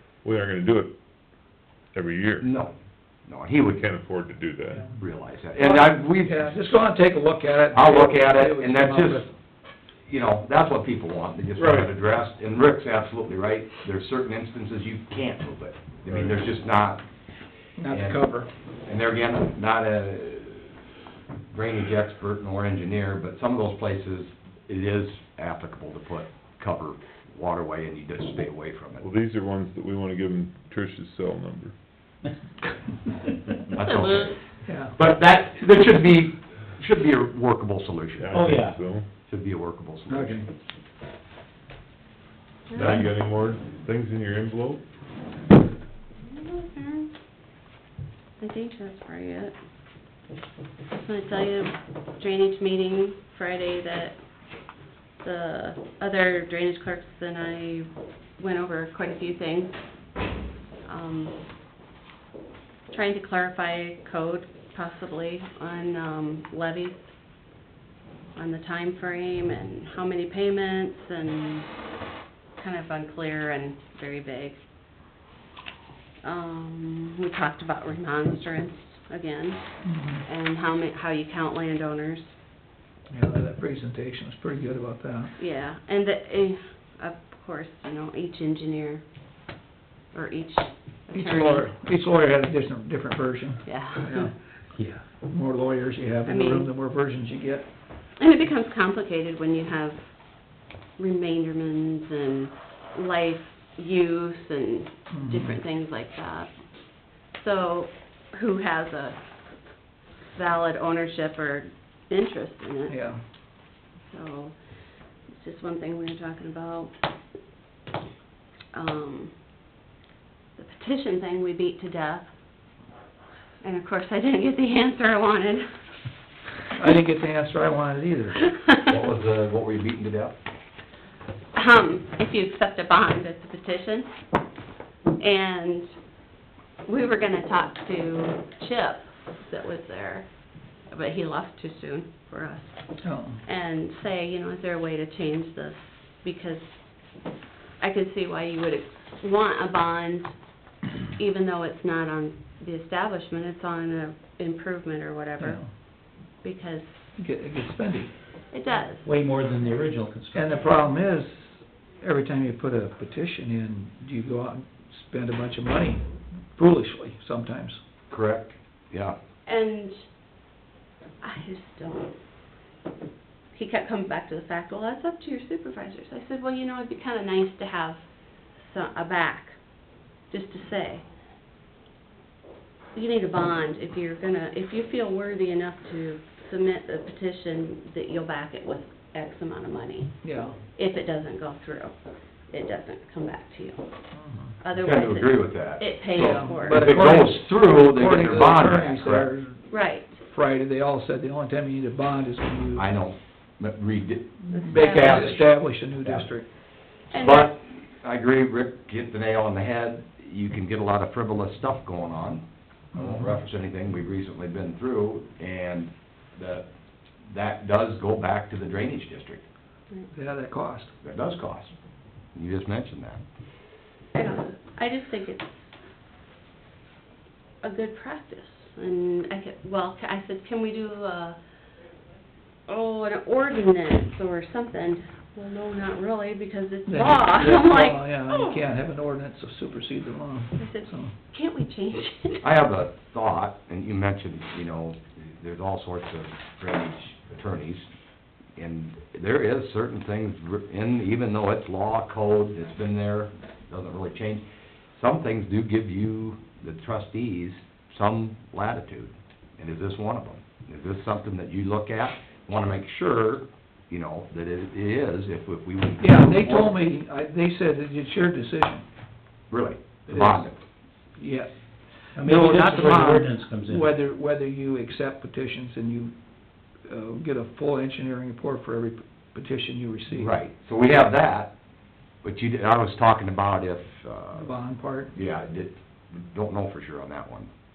we aren't gonna do it every year. No, no, and he We would can't afford to do that. realize that. And I, we, Yeah, just go and take a look at it. I'll look at it, and that's Come up just- you know, that's what people want, they just want it Right. addressed. And Rick's absolutely right, there's certain instances you can't move it. I mean, there's just not, with- Not to cover. and there again, not a drainage expert nor engineer, but some of those places, it is applicable to put cover waterway and you just stay away from it. Well, these are ones that we wanna give them Trish's cell number. That's okay. Yeah. But that, there should be, should be a workable solution, I Oh, think yeah. So, should be a workable Okay. solution. now you got any more things in your envelope? I think that's probably it. I'm gonna tell you, drainage meeting Friday that the other drainage clerks and I went over quite a few things. Um, trying to clarify code possibly on, um, levies, on the time frame and how many payments and kind of unclear and very vague. Um, we talked about remonstrance again, and how ma- how you count landowners, Yeah, that presentation was pretty good about that. yeah, and the, eh, of course, you know, each engineer, or each Each attorney. lawyer, each lawyer had a different, different version. Yeah. Yeah. Yeah. More lawyers you have in the I mean- room, the more versions you get. And it becomes complicated when you have remainderments and life use and Mhm. different things like that. So, who has a valid ownership or interest in it? Yeah. So, it's just one thing we were talking about. Um, the petition thing we beat to death. And of course, I didn't get the answer I wanted. I didn't get the answer I wanted either. What was the, what were you beaten to death? Um, if you accept a bond, it's a petition. And we were gonna talk to Chip that was there, but he left too soon for us Oh, and say, you know, is there a way to change this? Because I could see why you would want a bond, even though it's not on the establishment, it's on an improvement or yeah. whatever, because It get- it gets spendy. it does. Way more than the original And construction. the problem is, every time you put a petition in, you go out and spend a bunch of money foolishly sometimes. Correct? Yeah. And I just don't. He kept coming back to the fact, well, that's up to your supervisors. I said, well, you know, it'd be kinda nice to have some, a back, just to say. You need a bond if you're gonna, if you feel worthy enough to submit a petition that you'll back it with X amount of money. Yeah. If it doesn't go through, it doesn't come back to you. I Otherwise, tend to agree it, with that. it pays Yeah, for but If it. it goes through, they get According to their the bond attorneys back, correct? there Right. Friday, they all said the only time you need a bond is when you I know, but read it. make out, Established. establish a new Yeah. district. And But, I agree, Rick hit the nail on the head, you can get a lot of frivolous stuff going on. I Mm-hmm. won't reference anything we've recently been through, and that, that does go back to the drainage district, Yeah, that cost. that does cost. You just mentioned that. I don't know. I just think it's a good practice, and I could, well, ca- I said, can we do a, oh, an ordinance or something? Well, no, not really, because it's That- law, that I'm like, law, Yeah, oh. you can't have an ordinance that supersedes the law. I said, So, can't we change it? I have a thought, and you mentioned, you know, there's all sorts of drainage attorneys, and there is certain things in, even though it's law, code, it's been there, doesn't really change, some things do give you, the trustees, some latitude, and is this one of them? Is this something that you look at, wanna make sure, you know, that it is, if, if we would... Yeah, they told me, I, they said that it's your decision. Really, the bond. Yeah. And maybe No, this not is the where the bond. ordinance comes in. Whether, whether you accept petitions and you, uh, get a full engineering report for every petition you receive. Right, so we have that, but you, I was talking about if, The uh, bond part. yeah, I did, don't know for sure on that one.